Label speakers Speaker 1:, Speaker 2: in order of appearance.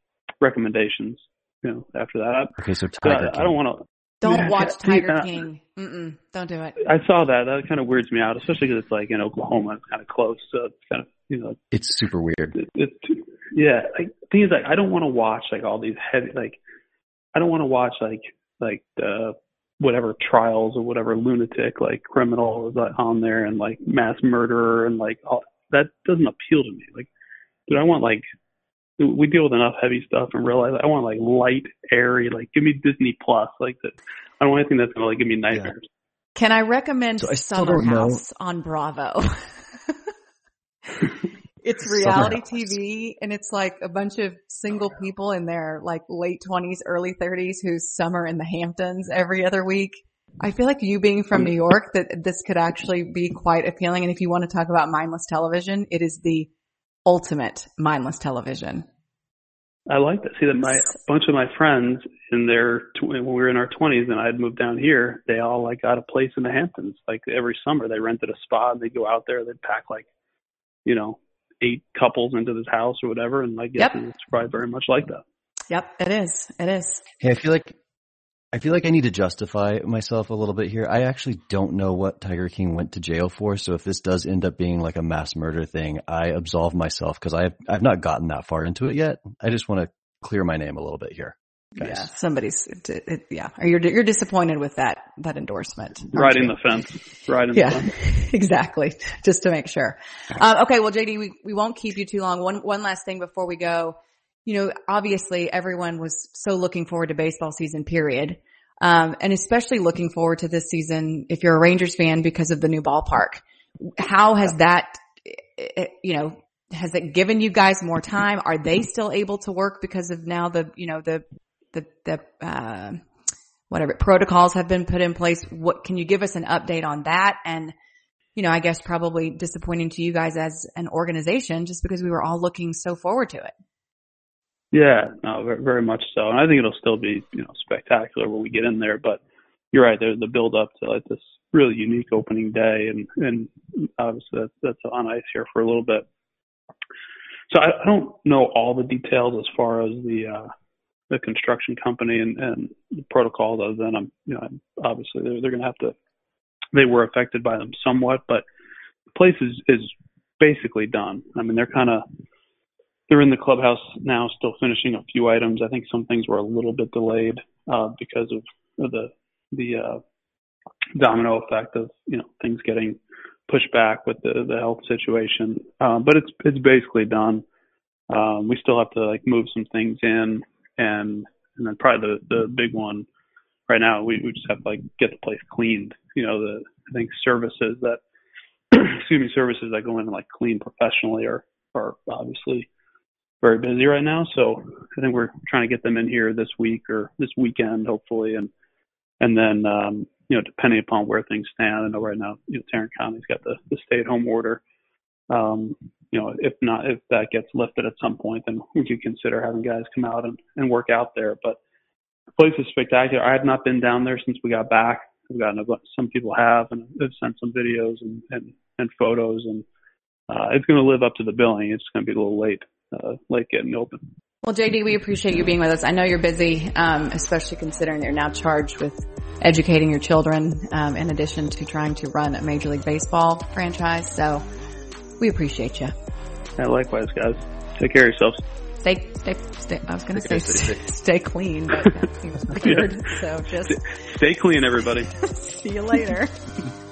Speaker 1: recommendations. You know, after that.
Speaker 2: Okay, so Tiger
Speaker 1: I, I don't want to.
Speaker 3: Don't yeah, watch Tiger yeah, King. Mm-mm, don't do it.
Speaker 1: I saw that. That kind of weirds me out, especially because it's like in Oklahoma. It's kind of close, so it's kind of you know.
Speaker 2: It's super weird.
Speaker 1: It, it, yeah, like, thing is, like, I don't want to watch like all these heavy like. I don't want to watch like like the whatever trials or whatever lunatic like criminal is on there and like mass murderer and like all, that doesn't appeal to me. Like, dude, I want like we deal with enough heavy stuff and realize. I want like light, airy, like give me Disney Plus. Like that. I don't want anything that's gonna like give me nightmares. Yeah.
Speaker 3: Can I recommend so I Summer House on Bravo? it's reality TV and it's like a bunch of single people in their like late twenties, early thirties who summer in the Hamptons every other week. I feel like you being from New York that this could actually be quite appealing. And if you want to talk about mindless television, it is the ultimate mindless television.
Speaker 1: I like that. See that my a bunch of my friends in their when we were in our twenties and I'd moved down here, they all like got a place in the Hamptons. Like every summer, they rented a spot and they'd go out there. They'd pack like, you know, eight couples into this house or whatever. And I guess yep. it's probably very much like that.
Speaker 3: Yep, it is. It is.
Speaker 2: Yeah, I feel like I feel like I need to justify myself a little bit here. I actually don't know what Tiger King went to jail for. So if this does end up being like a mass murder thing, I absolve myself because I've, I've not gotten that far into it yet. I just want to clear my name a little bit here.
Speaker 3: Guys. Yeah, somebody's, it, it, yeah. You're, you're disappointed with that, that endorsement.
Speaker 1: Riding the fence. Riding
Speaker 3: yeah,
Speaker 1: the
Speaker 3: fence. exactly. Just to make sure. Um, okay. Well, JD, we, we won't keep you too long. One, one last thing before we go you know, obviously everyone was so looking forward to baseball season period. Um, and especially looking forward to this season if you're a Rangers fan because of the new ballpark. How has that, eh, you know, has it given you guys more time? Are they still able to work because of now the, you know, the, the, the, uh, whatever protocols have been put in place? What can you give us an update on that? And, you know, I guess probably disappointing to you guys as an organization just because we were all looking so forward to it.
Speaker 1: Yeah, no, very much so. And I think it'll still be, you know, spectacular when we get in there. But you're right, there's the build up to like this really unique opening day, and and obviously that's, that's on ice here for a little bit. So I, I don't know all the details as far as the uh, the construction company and, and the protocols. Other than I'm, you know, obviously they're they're going to have to. They were affected by them somewhat, but the place is is basically done. I mean, they're kind of they're in the clubhouse now, still finishing a few items. I think some things were a little bit delayed uh, because of the the uh, domino effect of you know things getting pushed back with the the health situation. Uh, but it's it's basically done. Um, we still have to like move some things in, and and then probably the the big one right now we we just have to like get the place cleaned. You know the I think services that excuse me services that go in and like clean professionally are are obviously very busy right now. So I think we're trying to get them in here this week or this weekend, hopefully, and and then um, you know depending upon where things stand. I know right now you know Tarrant County's got the, the stay-at-home order. Um, you know, if not, if that gets lifted at some point, then we could consider having guys come out and, and work out there. But the place is spectacular. I have not been down there since we got back. I've gotten a, some people have, and have sent some videos and and, and photos, and uh, it's going to live up to the billing. It's going to be a little late uh, late getting open.
Speaker 3: Well, JD, we appreciate you being with us. I know you're busy, um, especially considering you're now charged with educating your children, um, in addition to trying to run a Major League Baseball franchise. So we appreciate you.
Speaker 1: Yeah, likewise, guys. Take care of yourselves.
Speaker 3: Stay, stay, stay I was going to say stay, stay, clean, but that seems weird. yeah. So just
Speaker 1: stay clean, everybody.
Speaker 3: See you later.